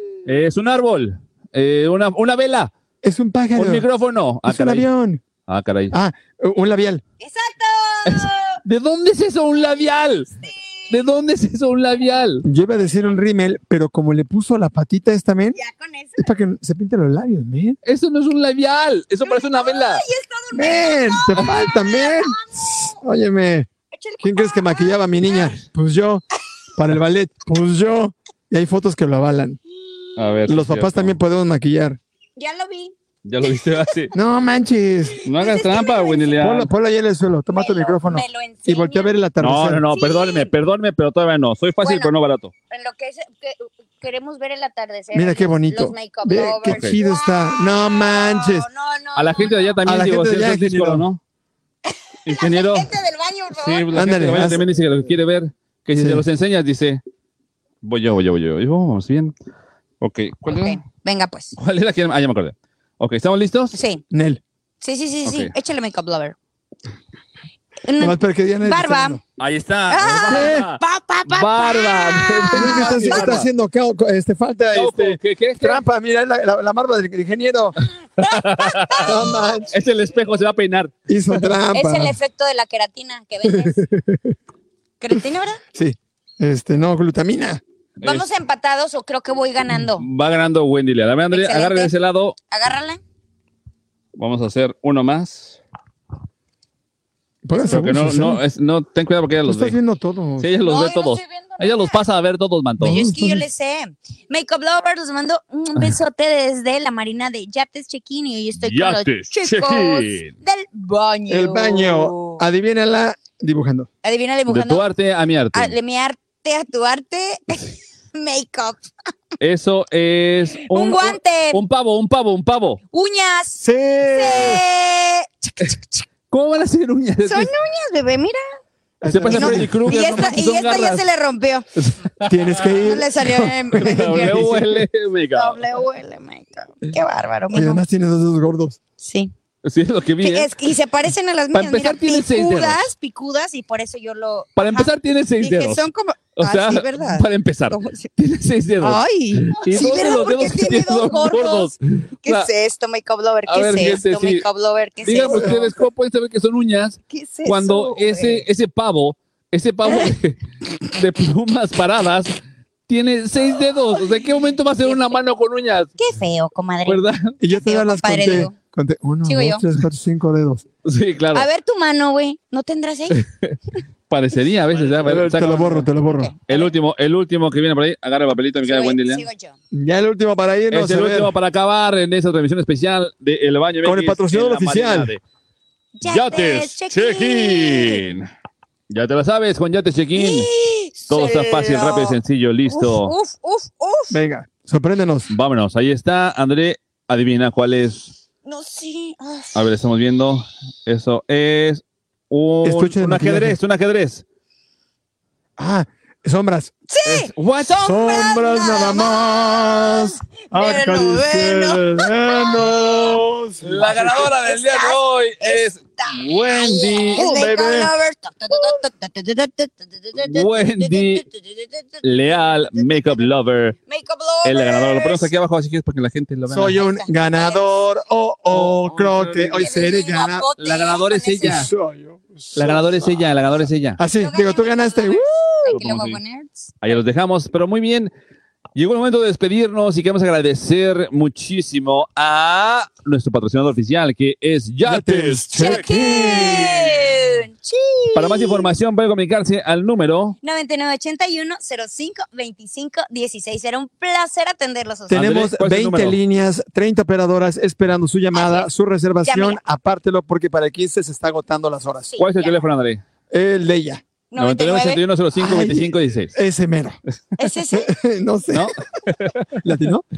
Es un árbol. Eh, una, una vela. Es un pájaro. Un micrófono. Ah, Es un caray. avión. Ah, caray. Ah, un labial. ¡Exacto! ¿De dónde es eso un labial? ¿De dónde es eso un labial? Yo iba a decir un rímel, pero como le puso la patita esta men, Ya con eso. es para que se pinten los labios, men. Eso no es un labial. Eso parece una vela. Men, te falta, men. Óyeme, Échale ¿quién crees que maquillaba a mi niña? Pues yo. Para el ballet, pues yo. Y hay fotos que lo avalan. A ver. Los sí, papás cierto. también podemos maquillar. Ya lo vi. Ya lo viste así. No manches. No Pues hagas es que trampa, me lo Wendy Leal. Ponlo, ponlo ahí en el suelo. Toma tu Me lo- micrófono. Me lo enseña. Y voltea a ver el No, atardecer. no, no, Sí. perdóneme, perdóneme, pero todavía no. Soy fácil, Bueno. pero no barato. En lo que es, que- queremos ver el atardecer. Mira qué los- bonito. Los make-up Ve qué lovers. chido está. No manches. No, no, A la no, gente de allá A también la digo, gente de si allá, es discolo, ¿no? Ingeniero. no. Gente del baño, por Sí, pues, favor. la Ándale, gente de allá haz- también dice que lo quiere ver. Que si Sí. se los enseñas, dice. Voy yo, voy yo, voy yo. Y Vamos bien. Ok, ¿cuál Ok, era? Venga, pues. ¿Cuál era? que- Ah, ya me acordé. Ok, ¿estamos listos? Sí, Nel. sí, sí, sí, sí. Ok. Échale make-up lover. Nomás para que Diana esté Barba. hablando. Ahí está. Ah, pa, pa, pa, Barba. Pero es que está, Barba. está haciendo cao- este, falta este, ¿Qué, qué, qué? trampa. Mira la, la, la barba del ingeniero. No manches, Es el espejo, se va a peinar. Hizo trampa. Es el efecto de la queratina que vendes. ¿Queratina, verdad? Sí. Este, no, glutamina. ¿Vamos empatados o creo que voy ganando? Va ganando Wendy Leal. A ver, Andrea, Excelente. agarre de ese lado. Agárrala. Vamos a hacer uno más. Pónganse Porque no, abusos, no, ¿eh? es- no, ten cuidado porque ella Tú los estás ve. viendo todo. Sí, ella los No, ve yo no todos. estoy viendo Ella los nada. pasa a ver todos, manto. Ay, es que yo le sé. Makeup Lover, les mando un besote desde la marina de Yates Chequín y hoy estoy con Yates los chicos Chequín. del baño. El baño. Adivínala dibujando. Adivina De tu dibujando. arte a mi arte. Ah, De mi arte a tu arte. Makeup. Eso es Un, guante. Un pavo, un pavo, un pavo. uñas. Sí. Eh, chic, chic, chic. ¿Cómo van a hacer uñas? Es Son que uñas, bebé, mira. Se pasa no- Freddy Y Krueger. no esta, manches, y son esta ya garras. se le rompió. Tienes que No ir. le salió pues, en, en WL, mega. WL, Makeup. Qué bárbaro, Y mijo. además tienes dos dedos gordos. Sí. Sí, es lo que vi. Sí, ¿eh? es que- y se parecen a las Para mías. Mira, empezar, tiene seis dedos. picudas, picudas, y por eso yo lo. Para Ajá. empezar, tiene seis Dije, dedos. Ah, son como. O ah, sea, sí, ¿verdad? para empezar, Como- sí. tiene seis dedos. Ay, Y sí, dos de ¿verdad? los Porque dedos que tiene tiene son dos gordos. gordos. ¿Qué sea, es esto, Makeup Lover? a ¿Qué ver, es gente, esto, sí. Makeup Lover? ¿Qué es Díganme esto? ustedes cómo pueden saber que son uñas ¿Qué es cuando eso, ese, ese pavo, ese pavo de, de plumas paradas, tiene seis dedos. O sea, ¿en qué momento va a ser una mano con uñas? Qué feo, comadre. ¿Verdad? Y yo Sí, te las compadre, conté. digo. Conté uno, Sigo dos, yo. tres, cuatro, cinco dedos. Sí, claro. A ver tu mano, güey. ¿No tendrás eh? ahí? Parecería a veces. ya, a ver, Te saca- lo borro, te lo borro. Ok. El último, el último que viene por ahí. Agarra el papelito, mi querida Sigo- Wendy. Leal. sigo yo. Ya el último para irnos. es el a ver. último para acabar en esa transmisión especial de El Baño Con el MX patrocinador en la oficial. mañana de Yates Yates, check-in. Check-in. Ya te la sabes, con Yates Check-in. Y Todo se está fácil, lo- rápido, sencillo, listo. Uf, uf, uf, uf. Venga, sorpréndenos. Vámonos, ahí está, André. Adivina cuál es. No, sí. Ah. A ver, estamos viendo. Eso es un, Estuche de un maquillaje. ajedrez, un ajedrez. Ah, sombras. ¡Sí! What? Sombras Sombras nada nada más. más. Pero acariciéndonos. La ganadora del día de hoy es Wendy. Es Makeup bebé. Lover. Wendy. Leal Makeup Lover. Makeup Lover. El ganador. Lo ponemos aquí abajo, así que es para que la gente lo vea. Soy un ganador. Oh, oh, creo que hoy oh, seré ganador. La ganadora es ella. Soy yo. oh, La ganadora es ella, la ganadora es ella. Así, digo, tú ganaste. ¡Uh! Aquí lo voy a ¿Cómo poner. Ahí los dejamos, pero muy bien. Llegó el momento de despedirnos y queremos agradecer muchísimo a nuestro patrocinador oficial que es Yates. Check-in. Sí. Para más información pueden comunicarse al número 9981-05-25-16. Era un placer atenderlos a ustedes. Tenemos Andrés, ¿cuál es el 20 número? líneas, 30 operadoras esperando su llamada, su reservación. Llámela. Apártelo porque para el 15 se está agotando las horas. Sí, ¿Cuál es el ya. teléfono, André? El de ella, 99. 99-8105-2516. ese mero. Ese sí, no sé. ¿No? ¿Latino?